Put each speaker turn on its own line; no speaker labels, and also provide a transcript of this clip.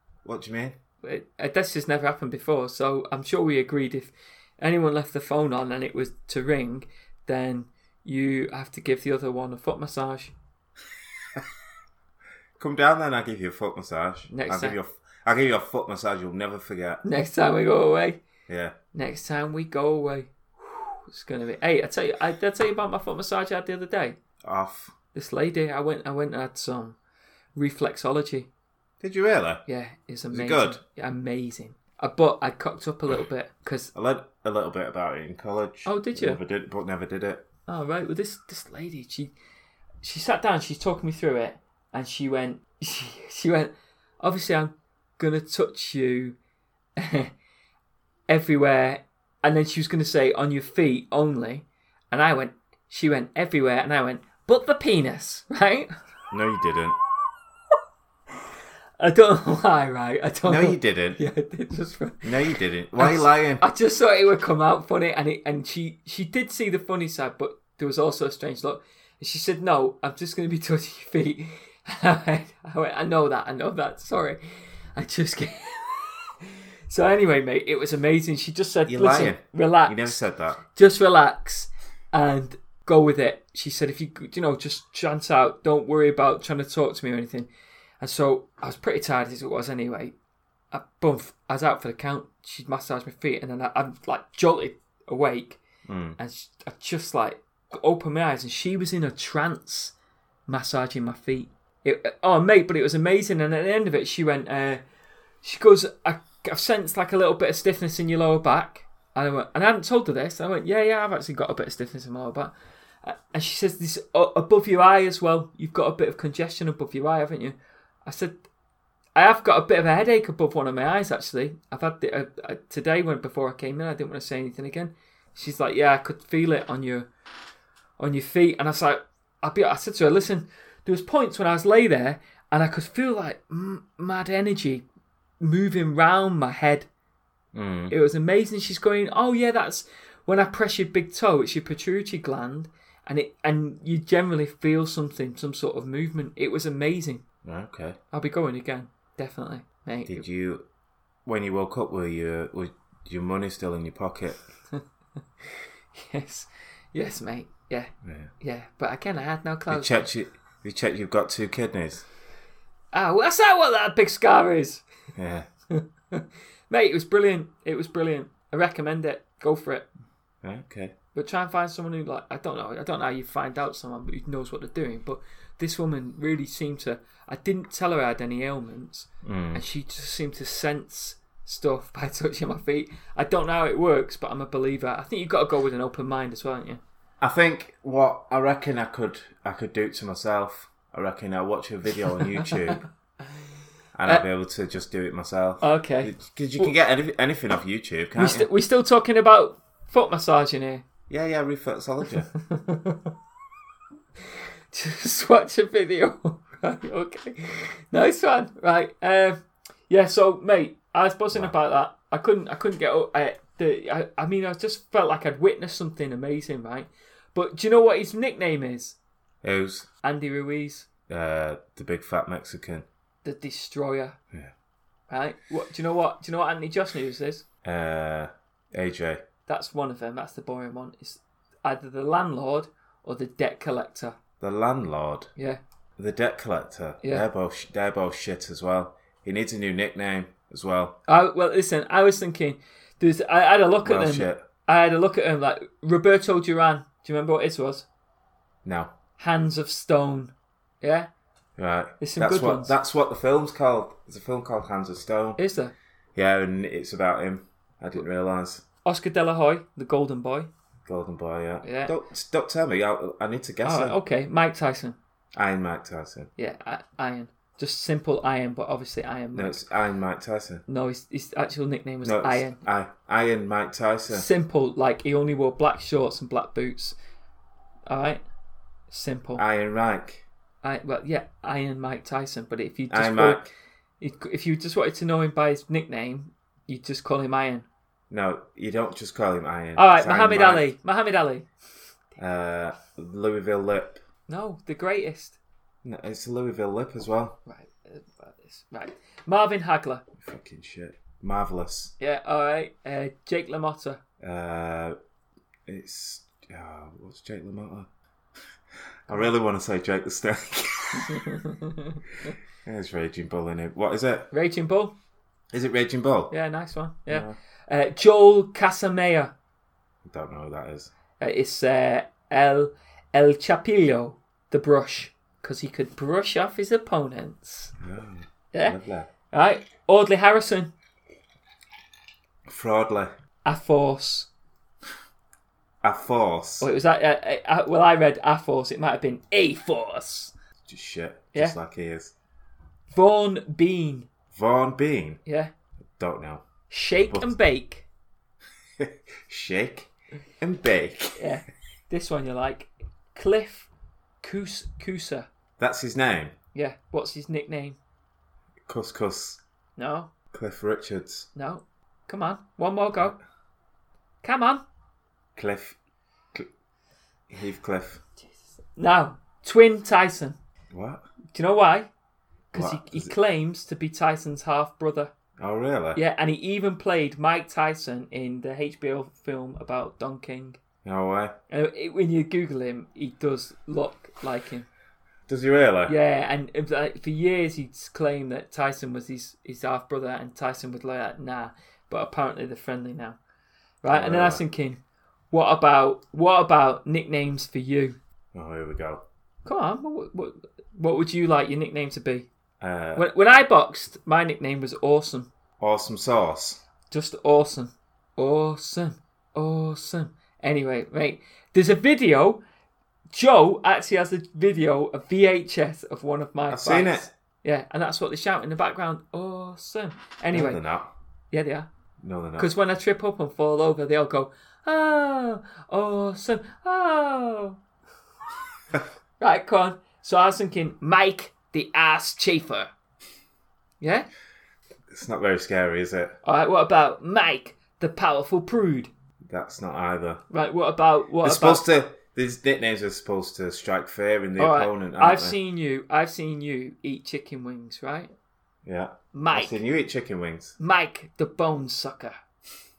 What do you mean?
it, uh, this has never happened before, so I'm sure we agreed if anyone left the phone on and it was to ring, then you have to give the other one a foot massage.
Come down then. I'll give you a foot massage.
Next
I'll
time.
give you. A, f- I'll give you a foot massage. You'll never forget.
Next time we go away.
Yeah.
Next time we go away. Whew, It's gonna be. Hey, I tell you, I did I tell you about my foot massage I had the other day.
Off.
This lady, I went, I went and had some reflexology.
Did you really?
Yeah, it's amazing.
good?
Yeah, amazing. Uh, But I cocked up a little bit because
I learned a little bit about it in college.
Oh, did you?
Never did, but never did it.
Oh right, well this this lady she she sat down, she's talking me through it, and she went she, she went obviously I'm gonna touch you everywhere and then she was gonna say on your feet only and I went she went everywhere and I went but the penis, right?
No, you didn't.
I don't know why, right? I don't
No,
know.
you didn't.
Yeah, I did just for
No, you didn't. Why are you lying?
I just thought it would come out funny, and it, and she she did see the funny side, but there was also a strange look. And she said, "No, I'm just going to be touching your feet." I went, I went, "I know that, I know that. Sorry, I just." Get... so anyway, mate, it was amazing. She just said,
You're
"Listen,
lying.
relax,
You never said that.
just relax, and go with it." She said, "If you you know, just chance out. Don't worry about trying to talk to me or anything." And so I was pretty tired as it was anyway. I bump, I was out for the count. She massaged my feet, and then I, I'm like jolted awake, and sh I just like opened my eyes, and she was in a trance, massaging my feet. It, oh mate, but it was amazing. And at the end of it, she went, uh, she goes, I, I've sensed like a little bit of stiffness in your lower back. And I went, and I hadn't told her this. I went, yeah, yeah, I've actually got a bit of stiffness in my lower back. Uh, And she says, this uh, above your eye as well. You've got a bit of congestion above your eye, haven't you? I said, I have got a bit of a headache above one of my eyes actually. I've had the, uh, uh, today when before I came in, I didn't want to say anything again. She's like, "Yeah, I could feel it on your on your feet," and I was like, "I be." I said to her, "Listen, there was points when I was lay there and I could feel like m- mad energy moving round my head. It was amazing. She's going, "Oh yeah, that's when I press your big toe. It's your pituitary gland." And it and you generally feel something, some sort of movement. It was amazing.
Okay.
I'll be going again, definitely, mate.
Did you, when you woke up, were you, was your money still in your pocket?
Yes, yes, mate. Yeah,
Yeah.
yeah. But again, I had no
You
clothes.
checked you, you checked you've got two kidneys.
Ah, well, that's not what that big scar is,
Yeah.
mate. It was brilliant. It was brilliant. I recommend it. Go for it.
Okay.
But try and find someone who like I don't know. I don't know how you find out someone who knows what they're doing. But this woman really seemed to. I didn't tell her I had any ailments, and she just seemed to sense stuff by touching my feet. I don't know how it works, but I'm a believer. I think you've got to go with an open mind as well, haven't you?
I think what I reckon I could I could do to myself. I reckon I'll watch a video on YouTube, and I'll be able to just do it myself.
Uh, Okay.
Because you can get any, anything off YouTube,
We
can't you?
st- we still talking about foot massaging here.
Yeah, yeah, reflexology.
just watch a video. right, okay. Nice one. Right. Um, yeah. So, mate, I was buzzing about that. I couldn't. I couldn't get up. I, The I, I mean, I just felt like I'd witnessed something amazing, right? But do you know what his nickname is?
Who's
Andy Ruiz,
uh, the big fat Mexican?
the Destroyer.
Yeah.
Right. What do you know? What do you know? What Anthony Josh News is?
Uh, AJ.
That's one of them. That's the boring one. It's either the landlord or the debt collector.
The landlord,
Yeah.
the debt collector.
Yeah.
They're both sh- they're both shit as well. He needs a new nickname as well.
I, well, listen. I was thinking. There's. I had a look at
Well,
them.
shit.
I had a look at him like Roberto Duran. Do you remember what his was?
No.
Hands of Stone. Yeah.
Right.
There's some
that's
good
what
ones.
that's what the film's called. There's a film called Hands of Stone.
Is there?
Yeah, and it's about him. I didn't realise.
Oscar De La Hoya, the Golden Boy.
Golden Boy, yeah.
Yeah.
Don't don't tell me. I, I need to guess.
All
it.
right. oh. Okay. Mike Tyson.
Iron Mike Tyson.
Yeah. I, iron. Just simple iron, but obviously iron.
No,
No,
it's Iron Mike Tyson.
no his, his actual nickname was
No, it's
Iron.
I, Iron Mike Tyson.
Simple, like he only wore black shorts and black boots. All right, simple. I,
Iron Mike.
well, yeah, Iron Mike Tyson. But if you just
Iron
wa-
Mike.
if- if you just wanted to know him by his nickname, you just call him Iron.
No, you don't just call him Iron.
All right,
It's Iron
Muhammad
Mike.
Ali. Muhammad Ali.
Uh, Louisville Lip.
No, the greatest.
No, it's Louisville Lip as well.
Right, uh, right, this- right. Marvin Hagler.
Fucking shit. Marvelous.
Yeah, all right. Uh, Jake LaMotta.
Uh, it's oh, what's Jake LaMotta? I really want to say Jake the Snake. it's Raging Bull in it. What is it?
Raging Bull.
Is it Raging Bull?
Yeah, nice one. Yeah. Uh, Joel Casamea.
I don't know who that is.
Uh, it's uh, El El Chapillo, the brush, because he could brush off his opponents.
Oh,
Yeah.
lovely.
Right. Audley Harrison,
Fraudly.
a force.
A force.
Oh, it was that. Uh, uh, well, I read a force. It might have been a force.
Just shit.
Yeah.
Just like he is.
Vaughn Bean.
Vaughn Bean.
Yeah.
Don't know.
Shake and bake.
Shake and bake.
Yeah. This one you like. Cliff Kus Kusa.
That's his name.
Yeah. What's his nickname?
Cuss Cuss.
No.
Cliff Richards.
No. Come on. One more go. Come on.
Cliff. Cl- Heathcliff.
Now, Twin Tyson.
What?
Do you know why? Because
What?
he, he
Is it-
claims to be Tyson's half brother.
Oh, really?
Yeah, and he even played Mike Tyson in the HBO film about Don King.
No way.
And it- when you Google him, he does look like him.
Does he really?
Yeah, and it was like- for years he's claimed that Tyson was his, his half brother, and Tyson would like, nah. But apparently they're friendly now, right? and then I was
Right.
thinking, what about what about nicknames for you?
Oh, here we go.
Come on, what, what, what would you like your nickname to be?
Uh,
When, when I boxed, my nickname was Awesome.
awesome sauce.
Just awesome. Awesome. Awesome. Anyway, mate, there's a video. Joe actually has a video, a VHS of one of my
I've seen
fights.
it.
Yeah, and that's what they shout in the background. Awesome.
No, they're
Anyway,
not.
yeah, they are.
No, they're not.
Because when I trip up and fall over, they all go, oh, awesome. Oh. right, come on. So I was thinking, Mike the ass chafer. Yeah?
It's not very scary, is it?
All right. What about Mike, the powerful prude?
That's not either.
Right. What about what
They're
about?
supposed to. These nicknames are supposed to strike fear in the
All right,
opponent. Aren't
I've
they?
seen you. I've seen you eat chicken wings. Right.
Yeah. I've
Mike.
seen you eat chicken wings.
Mike, the bone sucker.